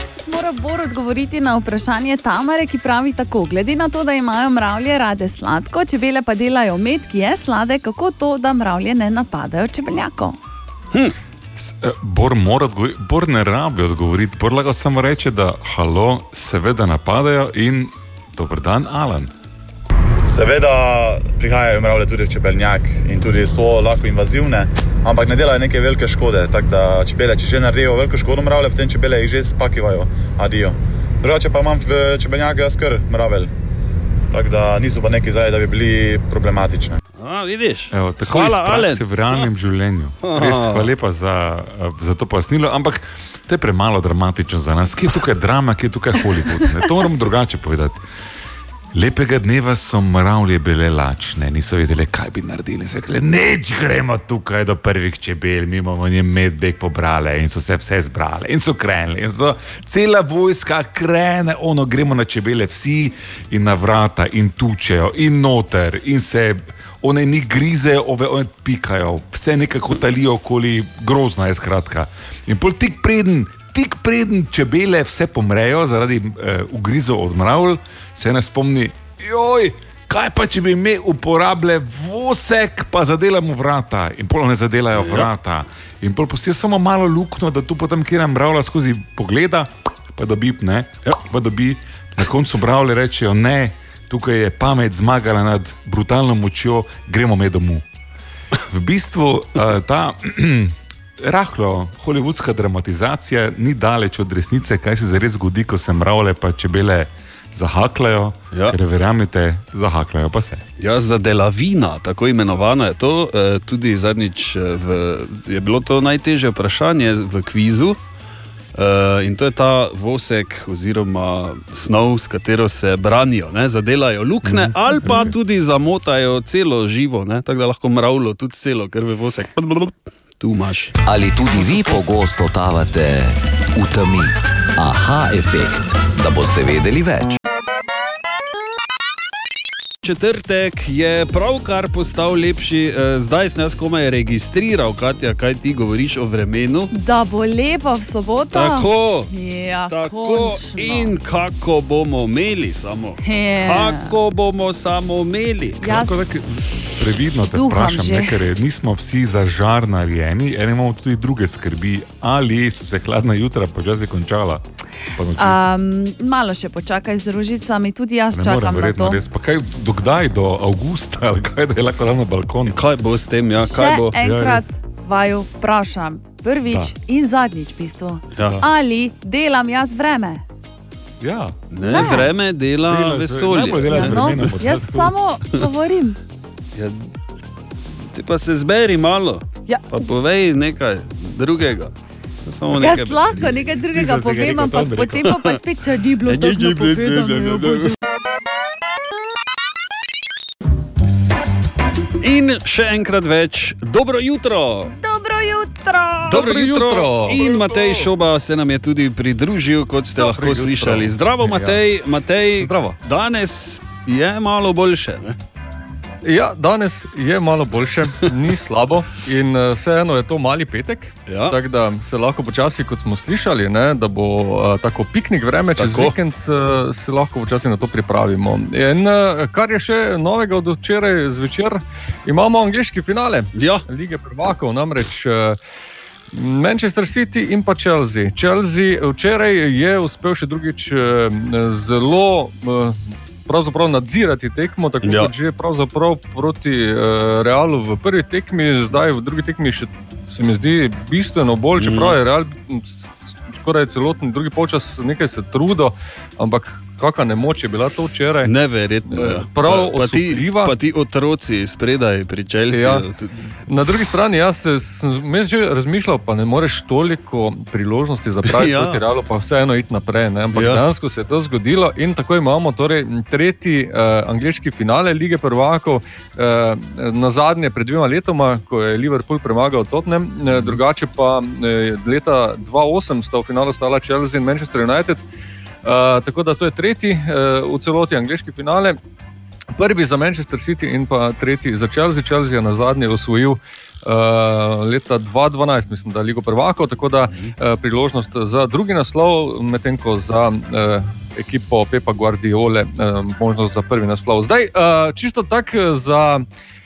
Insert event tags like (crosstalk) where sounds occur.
Jaz moram bolj odgovoriti na vprašanje Tamare, ki pravi tako: Glede na to, da imajo mravlje rade sladko, čebele pa delajo med, ki je sladek, kako to, da mravlje ne napadajo čebeljakov? Hm. S- eh, Bor, mora odgovori- Bor ne rabi odgovoriti, Bor lahko samo reče, da halo, seveda napadajo in dober dan, Alan. Seveda prihajajo mravlje tudi v čebeljak in tudi so lahko invazivne, ampak ne delajo neke velike škode. Tako da čebele, če že naredijo veliko škodo mravlje, potem čebele jih že spakivajo, adijo. Drugače pa imam v čebeljaku jaz kar mravelj. Tako da niso pa neki zdaj, da bi bili problematični. A, vidiš? Evo, tako je Hvala, prakse Alen. v realnem življenju. Res Ah. hvala lepa za, eh, za to pojasnilo, ampak to je premalo dramatično za nas. Kje je tukaj drama, kje je tukaj Hollywood? Ne, to moram drugače povedati. Lepega dneva so mravlje bile lačne, niso vedele, kaj bi naredili. So Rekle, neč gremo tukaj do prvih čebel, mi bomo njem medbeg pobrali in so se vse zbrale in so krenili. In so cela vojska krene, ono gremo na čebele, vsi in na vrata in tučejo in noter in se. One ni grize, ove one pikajo, vse nekako talijo okoli, grozna je skratka. In pol tik preden tik preden čebele vse pomrejo zaradi eh, ugrizov od mravl, se nas spomni, joj, kaj pa če bi mi uporabljali vosek, pa zadelamo vrata in polo ne zadelajo Ja. vrata. In pol pustijo samo malo luknjo, da tu potem kjer mravlja skozi pogleda, pa dobi, ne, pa dobi na koncu mravlje rečejo ne. Tukaj je pamet zmagala nad brutalno močjo, gremo med domu. V bistvu eh, ta (clears throat) rahlo holivudska dramatizacija ni daleč od resnice, kaj se zares zgodi, ko se mravlje pa čebele zahaklajo. Ja. Ker verjamete, zahaklajo pa se. Ja, zadelavina, tako imenovana je to. eh, Tudi zadnjič eh, v, je bilo to najtežje vprašanje v kvizu. Eh, In to je ta vosek oziroma snov, s katero se branijo. Ne? Zadelajo luknje ali pa tudi zamotajo celo živo, ne? tako da lahko mravljo tudi celo, ker je vosek. Tu imaš. Ali tudi vi pogosto totavate v temi? Aha efekt, da boste vedeli več. Četrtek je pravkar postal lepši, eh, zdaj sem jaz komaj registriral, Katja, kaj ti govoriš o vremenu. Da bo lepo v soboto. Tako. Ja, Tako in kako bomo imeli samo. Je. Kako bomo samo imeli. Jaz- Kako da, Previdno te Duham vprašam, že. ne, ker je- nismo vsi za žar narejeni, eni imamo tudi druge skrbi, ali so se hladna jutra počasi končala. pa noči. Um, malo še počakaj z družicami, tudi jaz Ne morem, čakam na verjetno to. res. Pa kaj, dokdaj, do avgusta, (laughs) ali kaj, da je lahko dan na balkon? Ja, Kaj bo s tem, ja, Še enkrat vaju vprašam, prvič Da. in zadnjič, v bistvu. Ja. Ali delam jaz vreme? Ja. Ne, Ne. Vreme dela, Dela dela z- vesolje. najbolj dela z Ne. No, jaz samo govorim. Ja, ti pa se zberi malo, Ja. pa povej nekaj drugega. To Samo Jaz nekaj- lahko Ja, nekaj drugega Ti si zdaj povem, rekel, ampak to bi rekel. potem pa, pa spet, če (laughs) ni bilo Ne, ni, tako ni, ni, ni, ni, povedano, ni, je ni. In še enkrat več, dobro jutro! Dobro jutro! In Matej Šoba se nam je tudi pridružil, kot ste Dobro lahko jutro. slišali. Ja. Zdravo, Matej. Matej Zdravo. Danes je malo boljše. Ne? Ja, danes je malo boljše, (laughs) ni slabo in eh, vseeno je to mali petek. Ja. Tako da se lahko počasi, kot smo slišali, ne, da bo eh, tako piknik vreme čez Tako. vikend, eh, se lahko počasi na to pripravimo. In eh, kar je še novega od včeraj zvečer, imamo angliški finale ja. lige prvakov, namreč. eh, Manchester City in pa Chelsea. Chelsea včeraj je uspel še drugič eh, zelo eh, pravzaprav nadzirati tekmo, tako Ja. ja. kot že pravzaprav proti eh, Realu v prvi tekmi, zdaj v drugi tekmi še se mi zdi bistveno bolj, Mhm. čeprav je Real m, s- skoraj celoten drugi polčas nekaj se trudo, ampak kakšna nemoč je bila to včeraj. Neverjetno. Eh, ja. Prav pa, pa, ti, osupljiva. pa ti otroci spredaj pri Čelsi. Ja. Na drugi strani jaz se- sem jaz že razmišljal, pa ne moreš toliko priložnosti (laughs) zapraviti, Ja. ja. proti realu, pa vseeno iti naprej. Ne? Ampak Ja. ja. dejansko se je to zgodilo in tako imamo torej tretji eh, angliški finale lige prvakov, eh, na zadnje pred dvema letoma, ko je Liverpool premagal Tottenham, eh, drugače pa eh, leta 2008 sta v finalu stala Eh, Chelsea in Manchester United. Uh, tako da to je tretji uh, v celoti angliški finale. Prvi za Manchester City in pa tretji za Chelsea. Chelsea je na zadnje osvojil uh, leta 2012, mislim, da je Ligo Prvako, tako da Mhm. uh, priložnost za drugi naslov, medtem ko za uh, ekipo Pepa Guardiole uh, možnost za prvi naslov. Zdaj, uh, čisto tako za.